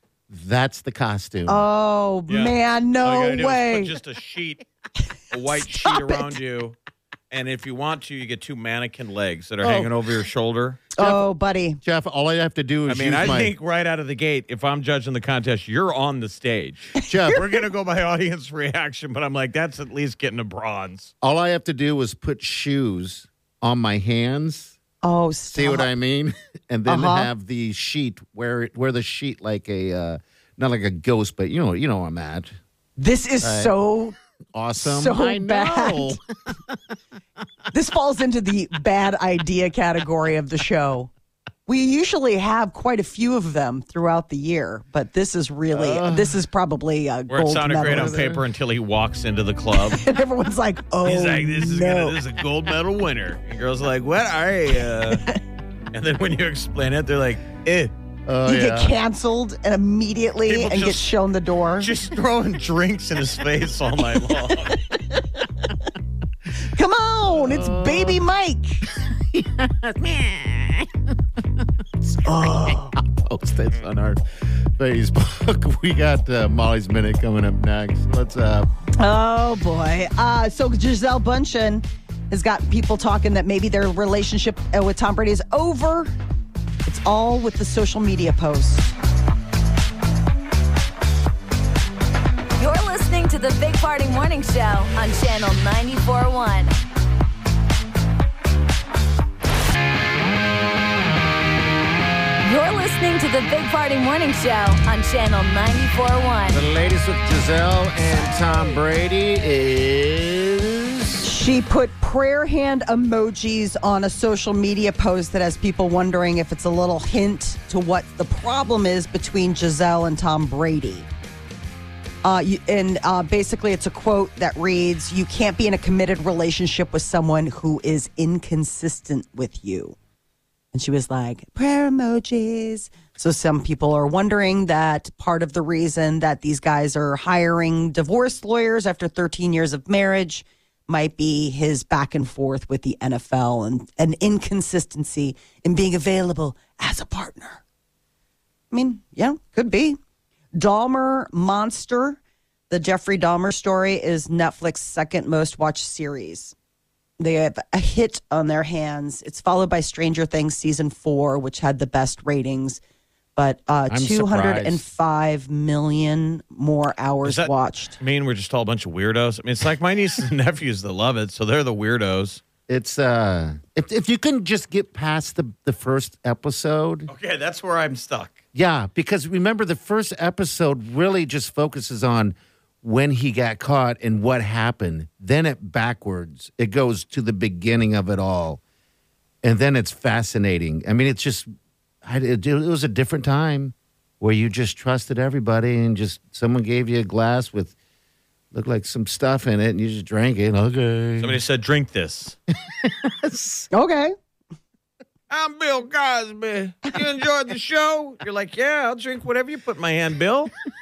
That's the costume. Oh Yeah. man, All you no gotta do is way! Put just a sheet, a white sheet Stop it. around you. And if you want to, you get two mannequin legs that are Oh. hanging over your shoulder. oh, buddy, Jeff, all I have to do I is mean, use I my think right out of the gate, if I'm judging the contest, you're on the stage. Jeff. We're going to go by audience reaction, but I'm like, that's at least getting a bronze. All I have to do is put shoes on my hands. oh, See what stop. I mean? And then Uh-huh. have the sheet wear it wear the sheet like a uh, not like a ghost, but you know you know what I'm at. This is so. Awesome. So I know. bad. This falls into the bad idea category of the show. We usually have quite a few of them throughout the year, but this is really this is probably a Uh. Where it gold sounded medal. great on paper until he walks into the club. and everyone's like, "Oh He's like, this is, no!" gonna, this is a gold medal winner. And girls are like, what are you? and then when you explain it, they're like, eh, Oh, you yeah. get canceled and immediately People and get just- shown the door just throwing drinks in his face all night long. come on it's baby Oh. mike post this on our Facebook. We got uh, Molly's Minute coming up next. uh, What's up? oh boy uh, so giselle bunchen has got people talking that maybe their relationship uh, with tom brady is over it's all with the social media posts You're listening to the Big Party Morning Show on Channel 941. You're listening to the Big Party Morning Show on Channel 941. The latest with Giselle and Tom Brady is. she put prayer hand emojis on a social media post that has people wondering if it's a little hint to what the problem is between Giselle and Tom Brady. Uh, you, and uh, basically, it's a quote that reads You can't be in a committed relationship with someone who is inconsistent with you. And she was like, prayer emojis. So some people are wondering that part of the reason that these guys are hiring divorce lawyers after 13 years of marriage might be his back and forth with the NFL and an inconsistency in being available as a partner. I mean, yeah, could be. Dahmer Monster, the Jeffrey Dahmer story, is Netflix's second most watched series they have a hit on their hands. It's followed by Stranger Things season four, which had the best ratings, but uh, I'm 205 million more hours Is that- watched. I mean, we're just all a bunch of weirdos. I mean, it's like my nieces and nephews that love it, so they're the weirdos. It's uh, if if you can just get past the the first episode, Okay, that's where I'm stuck. yeah, because remember the first episode really just focuses on when he got caught and what happened. Then it backwards, it goes to the beginning of it all, and then it's fascinating. I mean, it's just, I, it, it was a different time where you just trusted everybody and just someone gave you a glass with looked like some stuff in it and you just drank it. Okay, Somebody said, drink this. Okay. I'm Bill Cosby. You enjoyed the show? You're like, yeah, I'll drink whatever you put in my hand, Bill.